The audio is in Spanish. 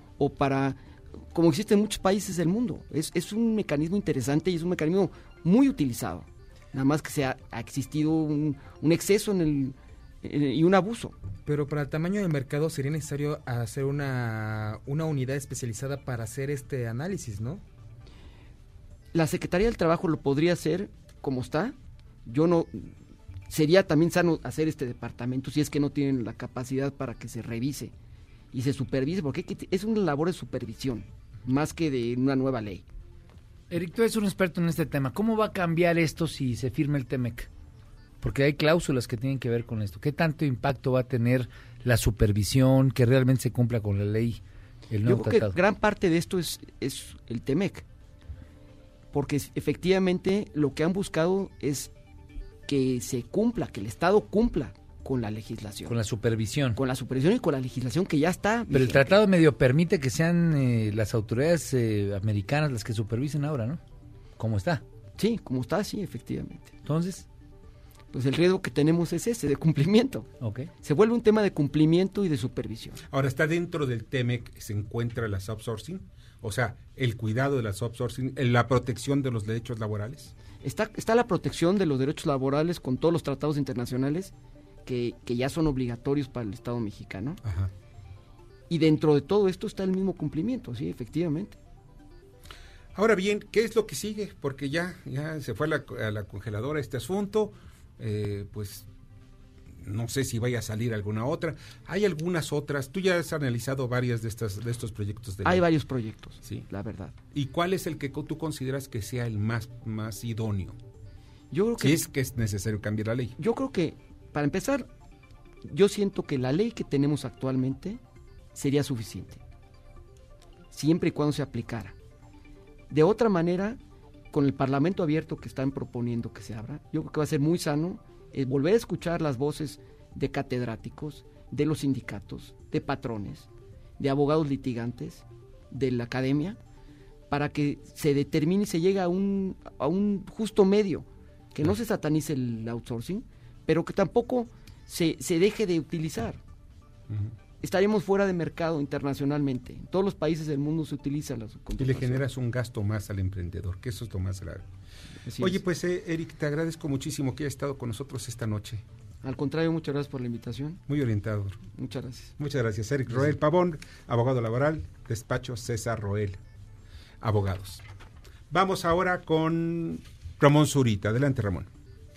o para, como existe en muchos países del mundo. Es, es un mecanismo interesante y es un mecanismo muy utilizado. Nada más que se ha, existido un, un exceso en el, en- y un abuso. Pero para el tamaño del mercado sería necesario hacer una, una unidad especializada para hacer este análisis, ¿no? La Secretaría del Trabajo lo podría hacer como está. Yo no. Sería también sano hacer este departamento si es que no tienen la capacidad para que se revise y se supervise, porque que- es una labor de supervisión, más que de una nueva ley. Eric, tú eres un experto en este tema. ¿Cómo va a cambiar esto si se firma el TEMEC? Porque hay cláusulas que tienen que ver con esto. ¿Qué tanto impacto va a tener la supervisión, que realmente se cumpla con la ley, el Yo nuevo creo que tratado? gran parte de esto es, es el TEMEC, porque efectivamente lo que han buscado es que se cumpla, que el Estado cumpla con la legislación. Con la supervisión. Con la supervisión y con la legislación que ya está. Pero el tratado medio permite que sean eh, las autoridades eh, americanas las que supervisen ahora, ¿no? ¿Cómo está? Sí, como está, sí, efectivamente. Entonces, pues el riesgo que tenemos es ese, de cumplimiento. Ok. Se vuelve un tema de cumplimiento y de supervisión. Ahora, ¿está dentro del TEMEC se encuentra la outsourcing? O sea, el cuidado de la outsourcing, la protección de los derechos laborales. Está, está la protección de los derechos laborales con todos los tratados internacionales que, que ya son obligatorios para el Estado mexicano. Ajá. Y dentro de todo esto está el mismo cumplimiento, sí, efectivamente. Ahora bien, ¿qué es lo que sigue? Porque ya, ya se fue a la, a la congeladora este asunto, eh, pues no sé si vaya a salir alguna otra. Hay algunas otras. Tú ya has analizado varias de estas de estos proyectos de Hay ley. varios proyectos, Sí. la verdad. ¿Y cuál es el que tú consideras que sea el más más idóneo? Yo creo que Si es que es necesario cambiar la ley. Yo creo que, para empezar, yo siento que la ley que tenemos actualmente sería suficiente, siempre y cuando se aplicara. De otra manera, con el Parlamento abierto que están proponiendo que se abra, yo creo que va a ser muy sano eh, volver a escuchar las voces de catedráticos, de los sindicatos, de patrones, de abogados litigantes, de la academia, para que se determine y se llegue a un, a un justo medio, que no se satanice el outsourcing, pero que tampoco se, se deje de utilizar. Estaremos fuera de mercado internacionalmente. En todos los países del mundo se utiliza la Y le subcontratación. generas un gasto más al emprendedor, que eso es lo más grave. Así Oye, es. pues eh, Eric, te agradezco muchísimo que hayas estado con nosotros esta noche. Al contrario, muchas gracias por la invitación. Muy orientado. Muchas gracias. Muchas gracias, Eric Roel Pavón, abogado laboral, despacho César Roel, abogados. Vamos ahora con Ramón Zurita. Adelante, Ramón.